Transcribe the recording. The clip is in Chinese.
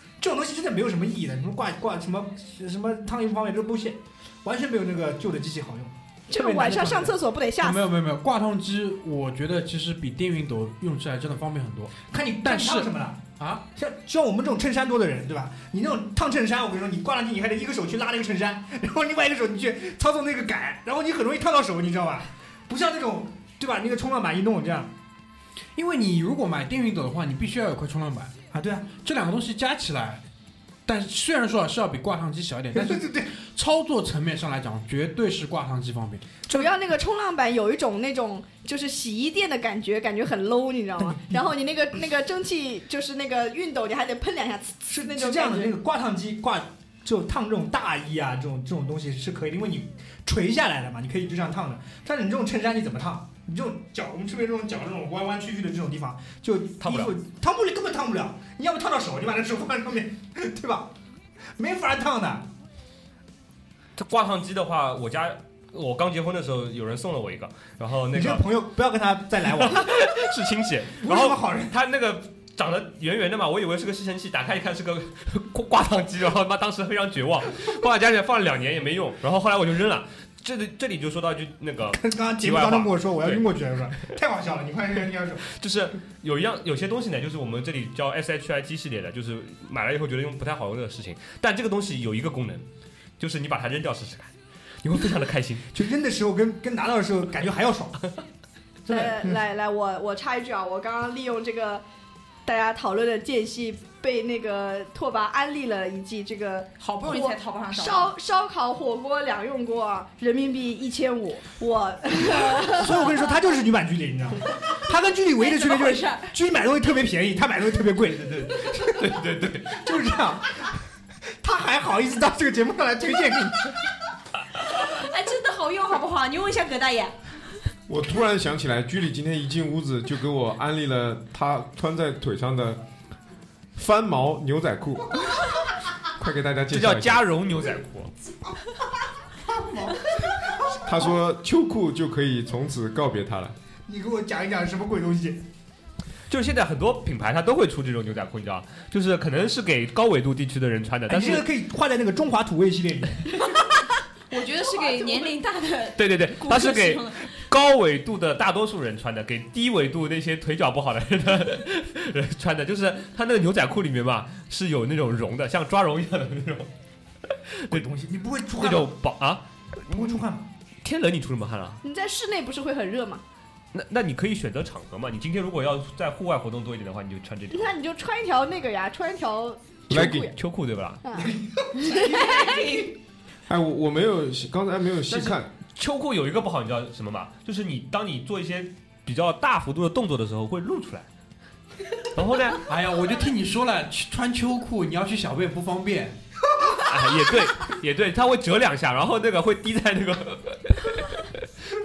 这种东西真的没有什么意义的，什么挂挂什么什么烫衣服方面都是 bullshit，完全没有那个旧的机器好用。这个晚上上厕所不得吓哦没死？有没有没有，挂烫机我觉得其实比电熨斗用起来真的方便很多看你但但是是什么了？啊！像像我们这种衬衫多的人，对吧？你那种烫衬衫，我跟你说，你挂上去，你还得一个手去拉那个衬衫， 然后另外一个手你去操纵那个杆，然后你很容易烫到手，你知道吧？不像那种，对吧？那个冲浪板一弄这样因为你如果买电熨斗的话，你必须要有块冲浪板，啊，对啊，这两个东西加起来，但是虽然说啊是要比挂烫机小一点，对但 对是对对，操作层面上来讲，绝对是挂烫机方便。 主要那个冲浪板有一种那种就是洗衣店的感觉，感觉很 low，你知道吗？然后你那个那个蒸汽就是那个熨斗，你还得喷两下，呲是那种是这样的，感那觉个挂烫机挂就烫这种大衣啊，这种这种东西是可以的，因为你垂下来了嘛，你可以就这样烫的。但是你这种衬衫你怎么烫？你这种脚，我们特别这种脚这种弯弯曲曲的这种地方，就烫不了衣服，烫不了，根本烫不了。你要不烫到手，你把那手放在上面， 对吧？没法烫的。这挂烫机的话，我家我刚结婚的时候有人送了我一个，然后那你这个个朋友不要跟他再来往， 是亲戚，不是然什么后好人。他那个。长得圆圆的嘛，我以为是个吸尘器，打开一看是个 挂挂烫机，然后妈当时非常绝望，放在家里面放了两年也没用，然后后来我就扔了。这里这里就说到就那个刚刚节目当中跟我说我要对晕过去，是吧？太好笑了，你快扔掉手。就是有一样有些东西呢，就是我们这里叫 SHIT 系列的，就是买了以后觉得用不太好用的事情。但这个东西有一个功能，就是你把它扔掉试试看，你会非常的 开心。就扔的时候跟跟拿到的时候感觉还要爽。真的来来来，我我插一句啊，我刚刚利用这个大家讨论的间隙，被那个拓跋安利了一记这个好不容易才淘宝上找烧烧烤火锅两用锅啊，人民币一千五。我 所以我跟你说，他就是女版居里，你知道吗？他跟居里唯一的区哎别就怎么回是事，居里买东西特别便宜，他买东西特别贵。对对 对对对，就是这样。他还好意思到这个节目上来推荐给你？到，哎，真的好用好不好？你问一下葛大爷，我突然想起来，居里今天一进屋子就给我安利了他穿在腿上的翻毛牛仔裤， 快给大家介这绍叫一下。加绒牛仔裤，他说秋裤就可以从此告别他了。你给我讲一讲什么鬼东西？就是现在很多品牌它都会出这种牛仔裤，你知道，就是可能是给高纬度地区的人穿的，哎但你这个是可以画在那个中华土味系列里面。我觉得是给年龄大的对对对，顾它客是使给用的。高纬度的大多数人穿的，给低纬度那些腿脚不好的人的人穿的，就是它那个牛仔裤里面吧是有那种绒的，像抓绒一样的那种鬼东西，你不会出那汗吗？种薄啊。不会出汗吗？天冷你出什么汗啊？你在室内不是会很热吗？那那你可以选择场合嘛。你今天如果要在户外活动多一点的话，你就穿这条那你就穿一条那个呀，穿一条秋裤 Legging 呀。秋裤，对吧？啊， 哎，我我没有细刚才没有细看，秋裤有一个不好，你知道什么吗？就是你当你做一些比较大幅度的动作的时候会露出来，然后呢，哎呀，我就听你说了，去穿秋裤你要去小便不方便，啊，也对，也对，它会折两下，然后那个会滴在那 个。